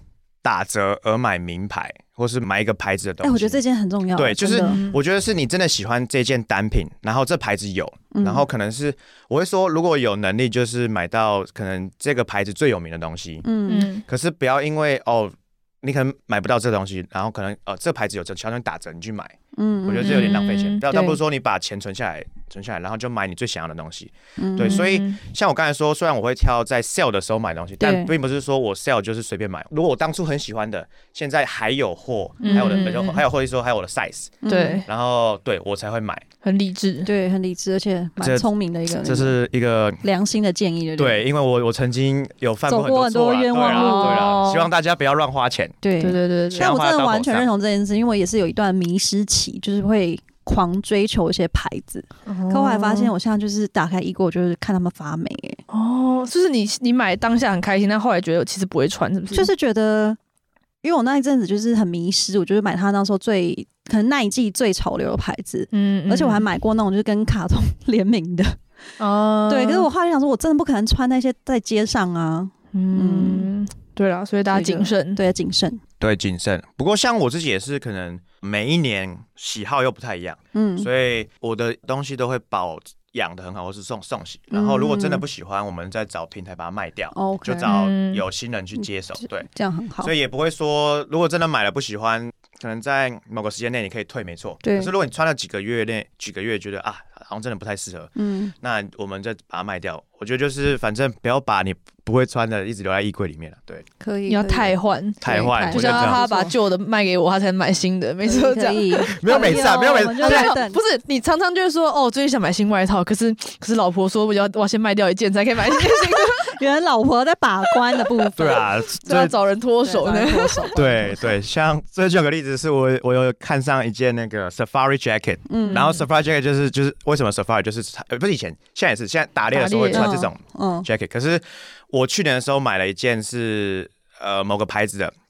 打折而买名牌，或是买一个牌子的东哎，西。我觉得这件很重要，对 就是真的嗯我觉得是你真的喜欢这件单品，然后这牌子有，嗯然后可能是我会说，如果有能力，就是买到可能这个牌子最有名的东西。嗯，嗯，可是不要因为哦，你可能买不到这东西，然后可能呃这牌子有折，悄悄打折，你去买，嗯，我觉得这有点浪费钱。啊嗯倒倒不对如说你把钱存下来，存下来，然后就买你最想要的东西。嗯对所以嗯像我刚才说，虽然我会挑在 sale 的时候买东西，但对并不是说我 sale 就是随便买。如果我当初很喜欢的，现在还有货，还有我的嗯嗯本身嗯还有或者说还有我的 size，对，然后对我才会买。很理智。嗯对，很理智，而且蛮这聪明的一个，这是一个良心的建议，对不对，因为我我曾经有犯过走过很多错啦很多冤枉对啦啊路对啦哦希望大家不要乱花钱。对对对对对，但我真想的法完全到手认同这件事，因为我也是有一段迷失期，就是会狂追求一些牌子。可我还发现，我现在就是打开衣柜，我就是看他们发霉、欸，哦，就是你你买当下很开心，但后来觉得我其实不会穿，是不是？就是觉得，因为我那一阵子就是很迷失，我就是买他那时候最可能那一季最潮流的牌子。嗯，嗯而且我还买过那种就是跟卡通 联名的，哦，对。可是我后来想说，我真的不可能穿那些在街上啊，嗯，对啦，所以大家这个谨慎。对，谨慎。对，谨慎。不过像我自己也是，可能每一年喜好又不太一样，嗯，所以我的东西都会保养的很好，或是送送洗。然后如果真的不喜欢，我们再找平台把它卖掉，嗯 OK，就找有心人去接手。对，这样很好所。以也不会说，如果真的买了不喜欢，可能在某个时间内你可以退，没错。对可是如果你穿了几个月内，几个月觉得啊，好像真的不太适合，嗯，那我们再把它卖掉。我觉得就是反正不要把你不会穿的一直留在衣柜里面了。对，可以。你要可以汰换，太坏，太我就就是这要样。他把旧的卖给我，他才能买新的，每次都这可样。以，没有每次啊，没有每哎我们次就。在对啊 等不是你常常就是说哦，最近想买新外套，可是可是老婆说我要我要先卖掉一件才可以买新的，原来老婆在把关的部 分。对啊， 就要这找人脱手呢对。找人脱手。对对，像最近有个例子是我我有看上一件那个 Safari jacket，嗯 然后 Safari jacket 就是就是为什么 Safari 就是呃不是以前现在也是现在打猎的时候会打猎穿这种嗯 jacket，可是我去年的时候买了一件是呃某个牌子的，